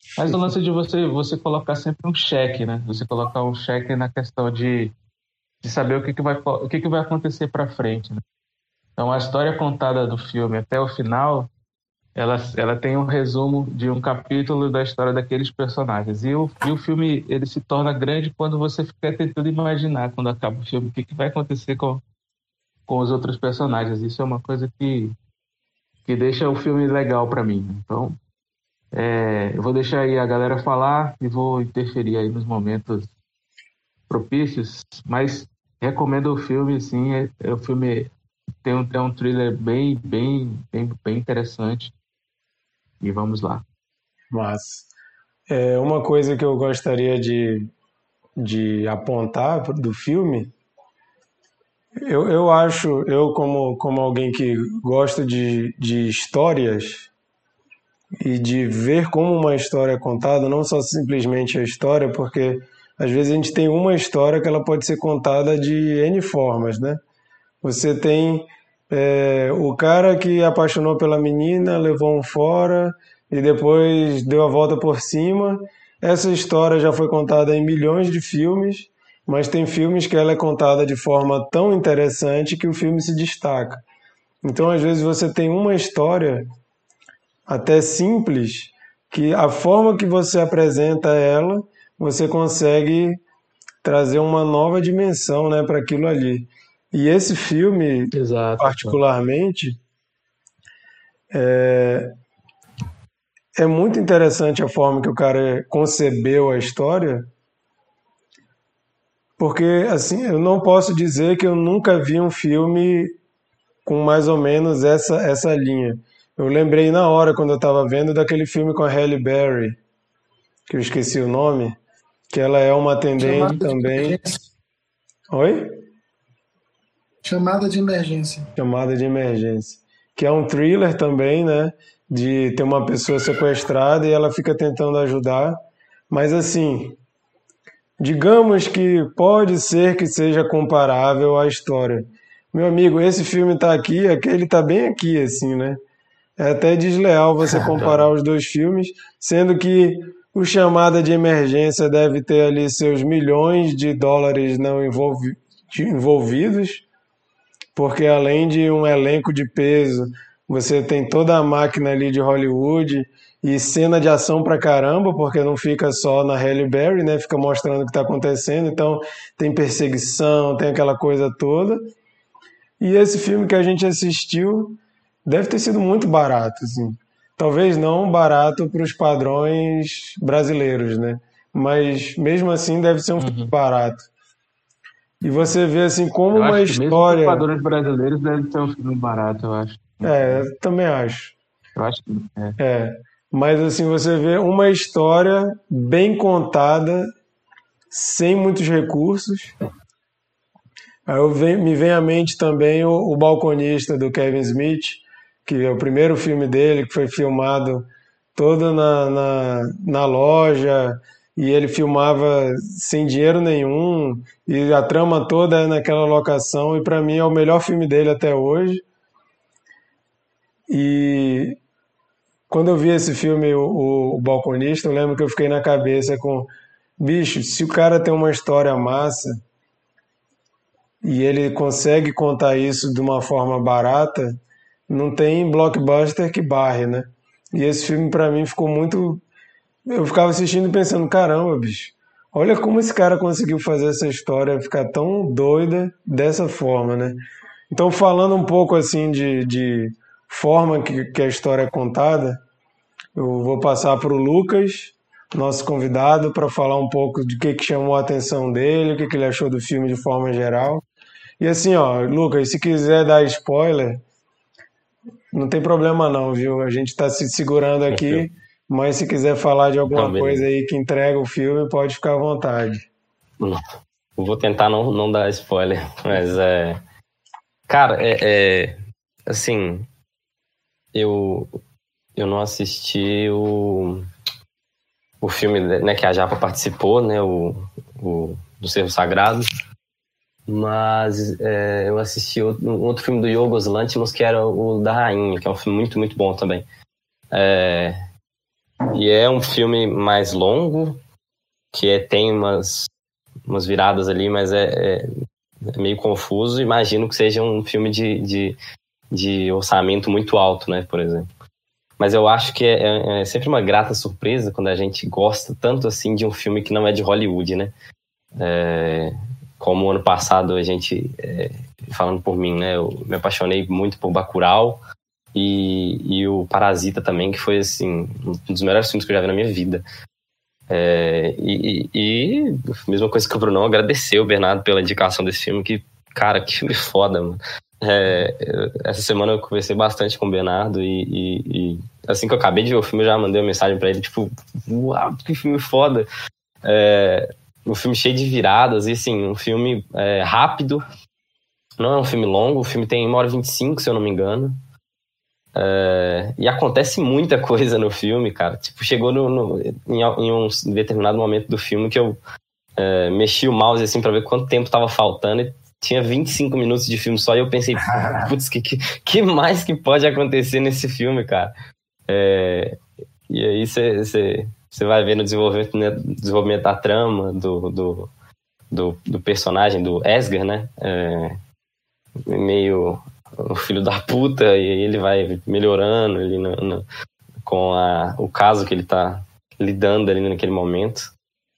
Mas o lance de você, você colocar sempre um cheque, né? Você colocar um cheque na questão de, de saber o que, que, vai, o que, que vai acontecer para frente. Né? Então, a história contada do filme até o final, ela, ela tem um resumo de um capítulo da história daqueles personagens. E o, e o filme ele se torna grande quando você fica tentando imaginar, quando acaba o filme, o que, que vai acontecer com, com os outros personagens. Isso é uma coisa que, que deixa o filme legal para mim. Então, é, eu vou deixar aí a galera falar e vou interferir aí nos momentos propícios, mas recomendo o filme, sim. É, é o filme tem um, tem um thriller bem, bem, bem, bem interessante. E vamos lá. Mas é, uma coisa que eu gostaria de, de apontar do filme eu, eu acho, eu como, como alguém que gosta de, de histórias e de ver como uma história é contada, não só simplesmente a história, porque às vezes a gente tem uma história que ela pode ser contada de N formas, né? Você tem é, o cara que apaixonou pela menina, levou um fora e depois deu a volta por cima. Essa história já foi contada em milhões de filmes mas tem filmes que ela é contada de forma tão interessante que o filme se destaca. Então, às vezes, você tem uma história até simples, que a forma que você apresenta ela, você consegue trazer uma nova dimensão né, para aquilo ali. E esse filme, Exato. particularmente, é, é muito interessante a forma que o cara concebeu a história, porque, assim, eu não posso dizer que eu nunca vi um filme com mais ou menos essa, essa linha. Eu lembrei na hora, quando eu estava vendo, daquele filme com a Halle Berry, que eu esqueci o nome, que ela é uma atendente também. Oi? Chamada de emergência. Chamada de emergência. Que é um thriller também, né? De ter uma pessoa sequestrada e ela fica tentando ajudar. Mas assim, Digamos que pode ser que seja comparável à história. Meu amigo, esse filme está aqui, aquele está bem aqui, assim, né? É até desleal você comparar os dois filmes, sendo que o Chamada de Emergência deve ter ali seus milhões de dólares não envolvi envolvidos, porque além de um elenco de peso, você tem toda a máquina ali de Hollywood, e cena de ação pra caramba, porque não fica só na Halle Berry, né? Fica mostrando o que tá acontecendo. Então tem perseguição, tem aquela coisa toda. E esse filme que a gente assistiu deve ter sido muito barato, assim. Talvez não barato para os padrões brasileiros, né? Mas mesmo assim deve ser um uhum. filme barato. E você vê assim como eu uma história. Mesmo os padrões brasileiros deve ser um filme barato, eu acho. É, também acho. Eu acho que é. é. Mas assim, você vê uma história bem contada, sem muitos recursos. Aí me vem à mente também o, o Balconista do Kevin Smith, que é o primeiro filme dele, que foi filmado todo na, na, na loja, e ele filmava sem dinheiro nenhum, e a trama toda é naquela locação, e para mim é o melhor filme dele até hoje. E quando eu vi esse filme, o, o, Balconista, eu lembro que eu fiquei na cabeça com: bicho, se o cara tem uma história massa e ele consegue contar isso de uma forma barata, não tem blockbuster que barre, né? E esse filme para mim ficou muito. Eu ficava assistindo pensando: caramba, bicho, olha como esse cara conseguiu fazer essa história ficar tão doida dessa forma, né? Então, falando um pouco assim de, de forma que, que a história é contada, eu vou passar para o Lucas, nosso convidado, para falar um pouco de que, que chamou a atenção dele, o que, que ele achou do filme de forma geral. E assim, ó, Lucas, se quiser dar spoiler, não tem problema não, viu? A gente está se segurando aqui, mas se quiser falar de alguma coisa aí que entrega o filme, pode ficar à vontade. Vou tentar não, não dar spoiler, mas é. Cara, é, é assim, eu, eu não assisti o, o filme né, que a Japa participou, né, o, o do Cerro Sagrado, mas é, eu assisti um outro filme do Yorgos Lanthimos que era o da Rainha, que é um filme muito, muito bom também. É, e é um filme mais longo, que é, tem umas, umas viradas ali, mas é, é, é meio confuso. Imagino que seja um filme de, de de orçamento muito alto, né, por exemplo. Mas eu acho que é, é, é, sempre uma grata surpresa quando a gente gosta tanto assim de um filme que não é de Hollywood, né? É, como ano passado a gente, é, falando por mim, né, eu me apaixonei muito por Bacurau e, e o Parasita também, que foi assim um dos melhores filmes que eu já vi na minha vida. É, e, e, mesma coisa que o Brunão, agradecer o Bernardo pela indicação desse filme, que, cara, que filme foda, mano. É, essa semana eu conversei bastante com o Bernardo e, e, e, assim que eu acabei de ver o filme, eu já mandei uma mensagem para ele, tipo, uau, que filme foda. É, um filme cheio de viradas, e assim, um filme é, rápido, não é um filme longo, o filme tem 1 hora e 25, se eu não me engano. É, e acontece muita coisa no filme, cara. Tipo, chegou no, no em, em, um determinado momento do filme que eu é, mexi o mouse assim para ver quanto tempo tava faltando e tinha 25 minutos de filme só e eu pensei, putz, que, que, que mais que pode acontecer nesse filme, cara? É, e aí você vai ver no desenvolvimento, né, desenvolvimento da trama, do, do, do, do personagem, do Esger, né? É, meio o filho da puta, e aí ele vai melhorando ele no, no, com a, o caso que ele tá lidando ali naquele momento.